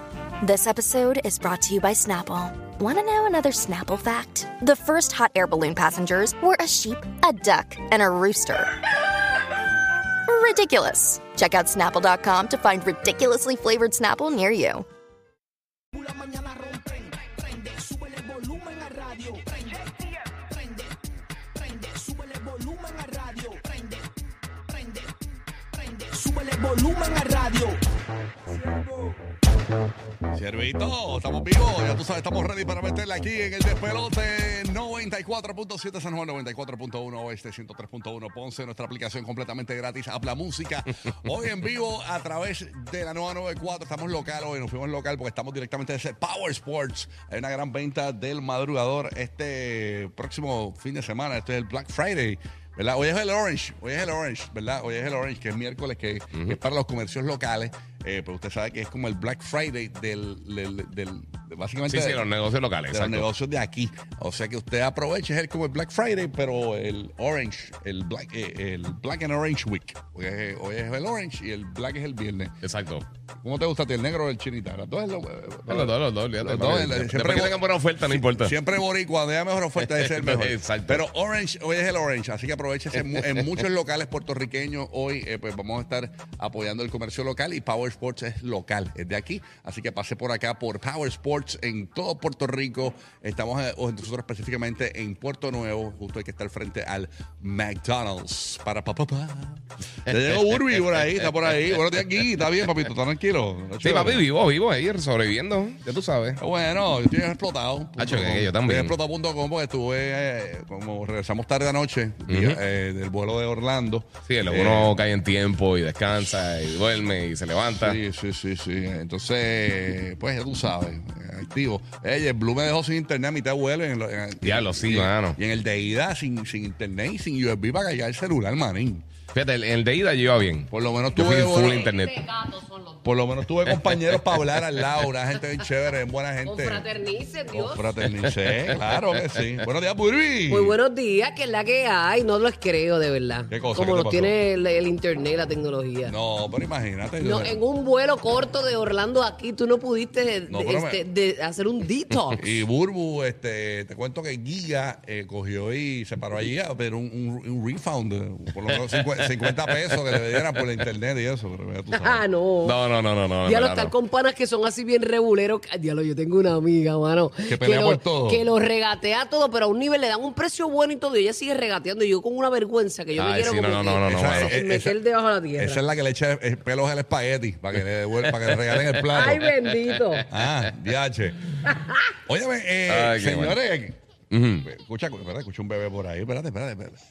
This episode is brought to you by Snapple. Want to know another Snapple fact? The first hot air balloon passengers were a sheep, a duck, and a rooster. Ridiculous. Check out snapple.com to find ridiculously flavored Snapple near you. La mañana rompen, prende, sube el volumen a radio. Prende, prende, prende, sube el volumen a radio. Prende, prende, prende, sube el volumen a radio. Ciervito, estamos vivos, ya tú sabes, estamos ready para meterle aquí en el despelote 94.7 San Juan, 94.1 Oeste, 103.1 Ponce, nuestra aplicación completamente gratis, Habla Música, hoy en vivo a través de la nueva 94, estamos local hoy, nos fuimos local porque estamos directamente desde Power Sports, hay una gran venta del madrugador este próximo fin de semana, este es el Black Friday. ¿Verdad? Hoy es el Orange, hoy es el Orange, ¿verdad? Hoy es el Orange, que es miércoles, que, que es para los comercios locales, eh, pero usted sabe que es como el Black Friday del, del- del- de- básicamente Sí, sí, de- los negocios locales. de los exacto. negocios de aquí. O sea que usted aproveche, es el- como el Black Friday, pero el Orange, el Black, eh, el Black and Orange Week. Hoy es, hoy es el Orange y el Black es el viernes. Exacto. ¿Cómo te gusta a ti, el negro o el chinita? Las dos es lo- eh, Los dos, los dos, olvídate, Los dos, papi. el- Después siempre- que tengan buena oferta, no importa. Siempre boricua, cuando haya mejor oferta es el mejor. Exacto. Pero Orange, hoy es el Orange, así que aprovechese en, mu- en muchos locales puertorriqueños hoy, eh, pues vamos a estar apoyando el comercio local y Power Sports es local, es de aquí, así que pase por acá por Power Sports en todo Puerto Rico. Estamos eh, o nosotros específicamente en Puerto Nuevo, justo hay que estar frente al McDonald's para papá. Ya llegó Burby por ahí, está por ahí. Bueno, está aquí, está bien, papito, está tranquilo. Sí, papi, vivo, vivo ahí, sobreviviendo. Ya tú sabes. Bueno, yo estoy explotado. Ah, yo que- yo también. Estoy explotado.com porque estuve, eh, como regresamos tarde anoche día, eh, del vuelo de Orlando. Sí, el Eh, uno cae en tiempo y descansa y duerme y se levanta. Sí, sí, sí, sí. Entonces, pues ya tú sabes, eh, activo. Ey, el Blue me dejó sin internet a mitad de vuelo. En lo- en- Diablo, sí, y, mano. Y en el de ida sin, sin internet y sin USB para cargar el celular, manín. Fíjate, el, el de ida yo iba bien. Por lo menos Yo fui tuve, full bueno, internet. por lo menos tuve compañeros para hablar al lado, una gente bien chévere, buena gente. Confraternice, Dios. Confraternicé, claro que sí. Buenos días, Burby. Muy buenos días, que es la que hay. No los creo, de verdad. ¿Qué cosa? ¿Qué te Como nos pasó? tiene el, el internet, la tecnología. No. No, pero imagínate. yo- en un vuelo corto de Orlando aquí, tú no pudiste No, de- pero este, de hacer un detox. Y Burbu, este, te cuento que Giga eh, cogió y se paró allí a ver un, un, un refund, eh, por lo menos 50, 50 pesos que le dieran por la internet y eso. Pero ya tú ah, sabes. no. No, no, no, no, no. en Diablo, verdad, estar no. con panas que son así bien reguleros. que- Diablo, yo tengo una amiga, mano. Que pelea lo, por todo. Que lo regatea todo, pero a un nivel le dan un precio bueno y todo. Y ella sigue regateando. Y yo con una vergüenza que yo me Ay, quiero sí, no, no, como que no, no, no, Esa mano. es- meter esa- debajo de la tierra. Esa es la que le echa el- el pelos al espagueti para que le devuelva, para que le regalen el plato. Ay, bendito. Ah, DH. Óyeme, eh, Ay, qué señores. Escucha, espérate, escucha un bebé por ahí. Espérate, espérate, espérate.